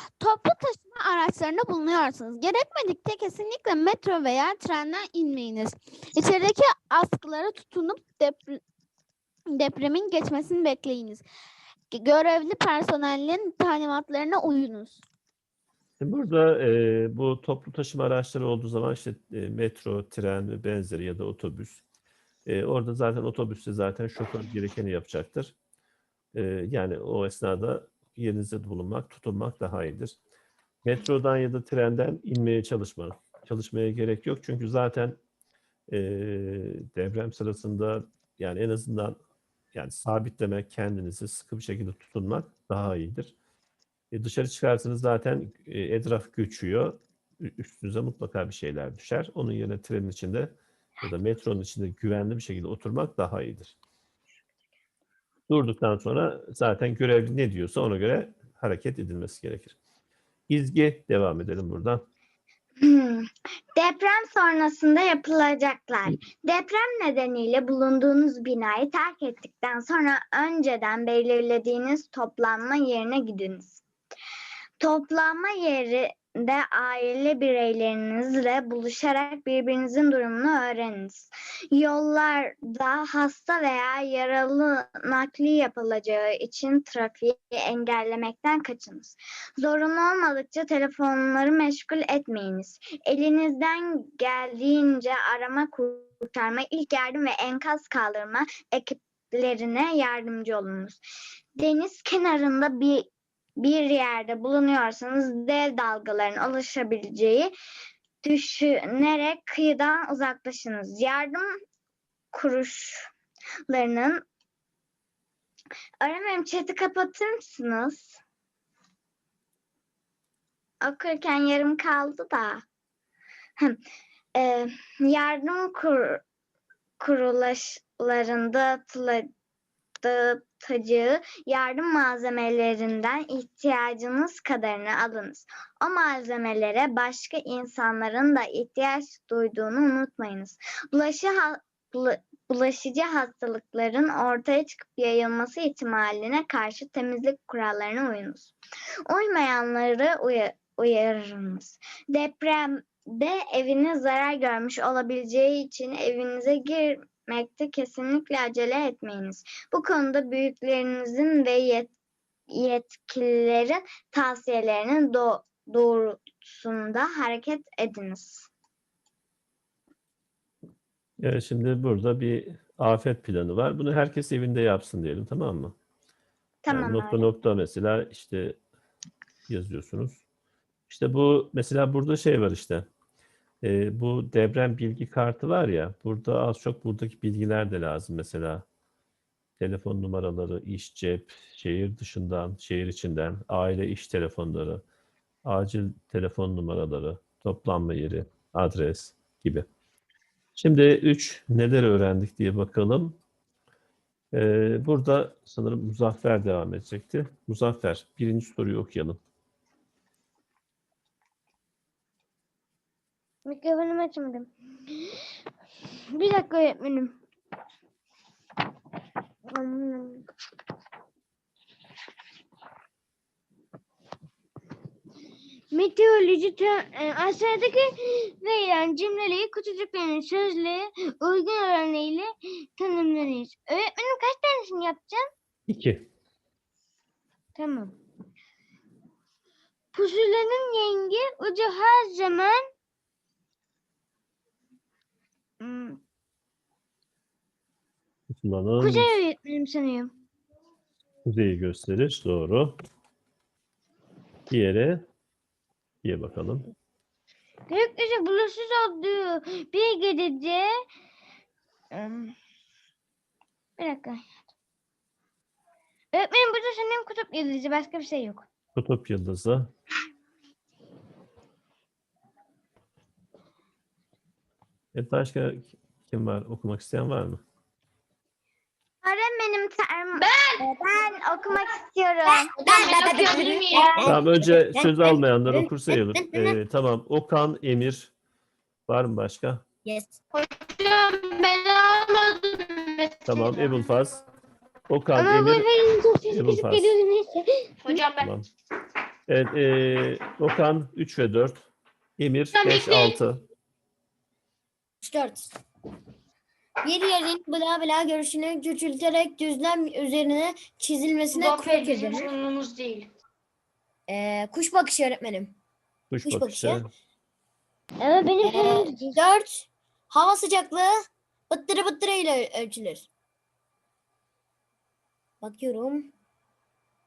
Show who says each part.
Speaker 1: Toplu taşıma araçlarında bulunuyorsanız gerekmedikçe kesinlikle metro veya trenden inmeyiniz. İçerideki askılara tutunup depre- depremin geçmesini bekleyiniz. Görevli personelin talimatlarına uyunuz.
Speaker 2: Şimdi burada e, bu toplu taşıma araçları olduğu zaman işte e, metro, tren ve benzeri ya da otobüs. E, orada zaten otobüste zaten şoför gerekeni yapacaktır. E, yani o esnada yerinizde bulunmak, tutunmak daha iyidir. Metrodan ya da trenden inmeye çalışma. Çalışmaya gerek yok çünkü zaten e, deprem sırasında yani en azından yani sabitlemek, kendinizi sıkı bir şekilde tutunmak daha iyidir. E, dışarı çıkarsanız zaten e, etraf göçüyor. Üstünüze mutlaka bir şeyler düşer. Onun yerine trenin içinde ya da metronun içinde güvenli bir şekilde oturmak daha iyidir. Durduktan sonra zaten görevli ne diyorsa ona göre hareket edilmesi gerekir. İzgi devam edelim buradan.
Speaker 3: Deprem sonrasında yapılacaklar. Deprem nedeniyle bulunduğunuz binayı terk ettikten sonra önceden belirlediğiniz toplanma yerine gidiniz. Toplanma yerinde aile bireylerinizle buluşarak birbirinizin durumunu öğreniniz. Yollarda hasta veya yaralı nakli yapılacağı için trafiği engellemekten kaçınız. Zorunlu olmadıkça telefonları meşgul etmeyiniz. Elinizden geldiğince arama kurtarma, ilk yardım ve enkaz kaldırma ekiplerine yardımcı olunuz. deniz kenarında bir bir yerde bulunuyorsanız dev dalgaların oluşabileceği düşünerek kıyıdan uzaklaşınız. Yardım kuruluşlarının Öğretmenim chat'i kapatır mısınız? Okurken yarım kaldı da. Yardım kur, kuruluşlarında dağıtıla- dağıtacağı yardım malzemelerinden ihtiyacınız kadarını alınız. O malzemelere başka insanların da ihtiyaç duyduğunu unutmayınız. Bulaşı ha- bula- bulaşıcı hastalıkların ortaya çıkıp yayılması ihtimaline karşı temizlik kurallarına uyunuz. Uymayanları uya- uyarınız. Depremde eviniz zarar görmüş olabileceği için evinize girmekte kesinlikle acele etmeyiniz. Bu konuda büyüklerinizin ve yet- yetkililerin tavsiyelerinin do- doğrultusunda hareket ediniz.
Speaker 2: Evet şimdi burada bir afet planı var. Bunu herkes evinde yapsın diyelim tamam mı? Yani
Speaker 3: Tamam
Speaker 2: nokta
Speaker 3: öğretmenim.
Speaker 2: nokta mesela işte yazıyorsunuz. İşte bu mesela burada şey var işte. Ee, bu deprem bilgi kartı var ya. Burada az çok buradaki bilgiler de lazım mesela. Telefon numaraları, iş cep, şehir dışından, şehir içinden, aile iş telefonları, acil telefon numaraları, toplanma yeri, adres gibi. Şimdi 3 neler öğrendik diye bakalım. Ee, burada sanırım Muzaffer devam edecekti. Muzaffer, birinci soruyu okuyalım.
Speaker 4: Mikrofonumu açamadım. Bir dakika öğretmenim. Meteoroloji te- e, aşağıdaki verilen cümleleri kutucukların sözlüğe uygun oranıyla tanımlanır. Öğretmenim kaç tanesini yapacağım?
Speaker 2: 2.
Speaker 4: Tamam. Pusulanın yengi ucu her zaman hmm,
Speaker 2: Pusulanın
Speaker 4: kuzey öğretmenim sanıyorum.
Speaker 2: kuzeyi gösterir. Doğru. Diğeri diye bakalım.
Speaker 4: Gökyüzü bulutsuz olduğu bir gecede Hmm, bir dakika. Öğretmenim burada sanırım kutup yıldızı başka bir şey yok.
Speaker 2: Kutup yıldızı. Evet, başka kim var? Okumak isteyen var mı?
Speaker 3: Öğretmenim term- ben okumak istiyorum.
Speaker 5: Ben okuyabilir miyim?
Speaker 2: Tamam önce söz almayanlar okursa iyi olur. Ee, tamam. Okan, Emir. Var mı başka?
Speaker 5: Hocam ben almadım.
Speaker 2: Tamam. Ebulfaz. Okan,
Speaker 4: Ama
Speaker 2: Emir.
Speaker 4: benim çok ses
Speaker 2: Ebul
Speaker 4: kısık
Speaker 2: Faz.
Speaker 4: geliyor neyse.
Speaker 5: Hocam ben.
Speaker 2: Tamam. Evet. ee, Okan 3 ve 4. Emir
Speaker 5: Tamam,
Speaker 2: 5,
Speaker 5: bekleyin.
Speaker 2: 6.
Speaker 6: 4. Bir yerin bla bla görüşünü küçülterek düzlem üzerine çizilmesine
Speaker 5: Muzaffer
Speaker 6: kürk
Speaker 5: bizim
Speaker 6: edilir.
Speaker 5: sorunumuz değil.
Speaker 6: Ee, kuş bakışı öğretmenim.
Speaker 2: Kuş
Speaker 6: Kuş
Speaker 2: bakışı.
Speaker 6: bakışı.
Speaker 4: Evet benim
Speaker 6: Ee,
Speaker 4: sorunum değil.
Speaker 6: 4. Hava sıcaklığı bıttırı bıttırı ile ölçülür. Bakıyorum.